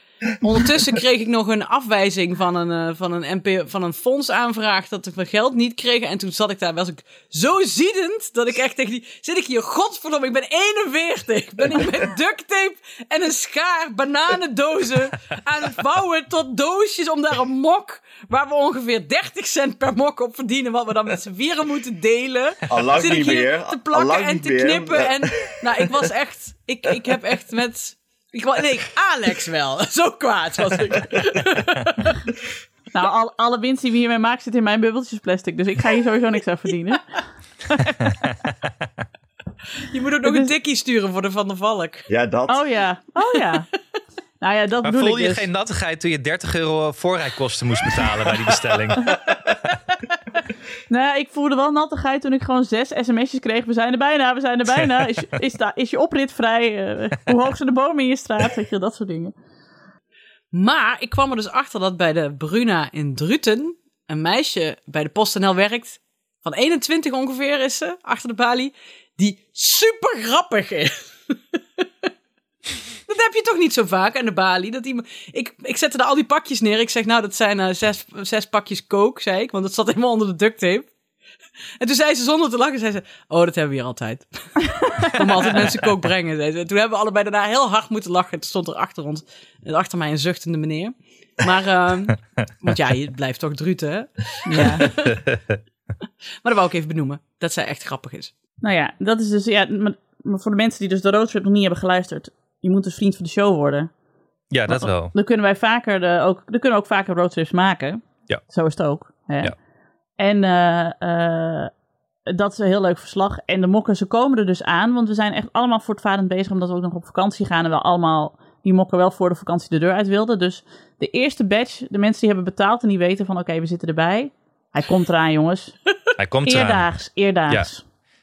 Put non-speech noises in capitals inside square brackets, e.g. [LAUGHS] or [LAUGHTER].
Ondertussen kreeg ik nog een afwijzing van een, eh, van een, NPO van een fondsaanvraag dat ik mijn geld niet kreeg. En toen zat ik daar, was ik zo ziedend dat ik echt tegen die, zit ik hier, godverdomme, ik ben 41. Ben ik met duct tape en een schaar bananendozen aan het bouwen tot doosjes om daar een mok, waar we ongeveer 30 cent per mok op verdienen, wat we dan met z'n vieren moeten delen Allang zit ik niet hier meer. te allang plakken en niet te meer. knippen. Ja. En, nou, ik was echt... Ik, ik heb echt met... Ik, wa- nee, Alex wel. [LAUGHS] Zo kwaad was ik. Nou, al- alle winst die we hiermee maken zit in mijn bubbeltjes plastic. Dus ik ga hier sowieso niks aan [LAUGHS] verdienen. Je moet ook nog een tikkie sturen voor de Van der Valk. Ja, dat. Oh ja, oh ja. Nou ja, dat Maar bedoel voelde ik je dus. geen nattigheid toen je 30 euro voorrijkosten moest betalen bij die bestelling? Nou, ik voelde wel nattigheid toen ik gewoon zes sms'jes kreeg. We zijn er bijna, we zijn er [LAUGHS] bijna. Is, is, da- is je oprit vrij? Eh, hoe hoog zijn de bomen in je straat? Weet je, dat soort dingen. Maar ik kwam er dus achter dat bij de Bruna in Druten... een meisje bij de PostNL werkt... van 21 ongeveer is ze, achter de balie... die super grappig is. [LAUGHS] Dat heb je toch niet zo vaak aan de balie? Dat iemand... ik, ik zette daar al die pakjes neer. Ik zeg, nou, dat zijn eh, zes, zes pakjes kook, zei ik. Want dat zat helemaal onder de duct tape. En toen zei ze zonder te lachen, zei ze... Oh, dat hebben we hier altijd. We komen altijd mensen kook brengen, zei ze. Toen hebben we allebei daarna heel hard moeten lachen. Het stond er achter ons, achter mij een zuchtende meneer. Maar, ehm, [LAUGHS] want ja, je blijft toch druten, hè? Ja. [LAUGHS] Maar dat wou ik even benoemen. Dat zij echt grappig is. nou ja, dat is dus... Ja, maar, maar voor de mensen die dus de roadtrip nog niet hebben geluisterd... Je moet dus vriend van de show worden. [LAUGHS] ja, dat wel. Dan kunnen wij vaker de, ook, dan kunnen we ook vaker roadtrips maken. Ja. Zo is het ook. Hè? Ja. En eh, eh, dat is een heel leuk verslag. En de mokken, ze komen er dus aan. Want we zijn echt allemaal voortvarend bezig. Omdat we ook nog op vakantie gaan. En we allemaal die mokken wel voor de vakantie de deur uit wilden. Dus de eerste batch, de mensen die hebben betaald en die weten van... Oké, we zitten erbij. Hij komt eraan, jongens. Hij komt eraan. Eerdaags, eerdaags.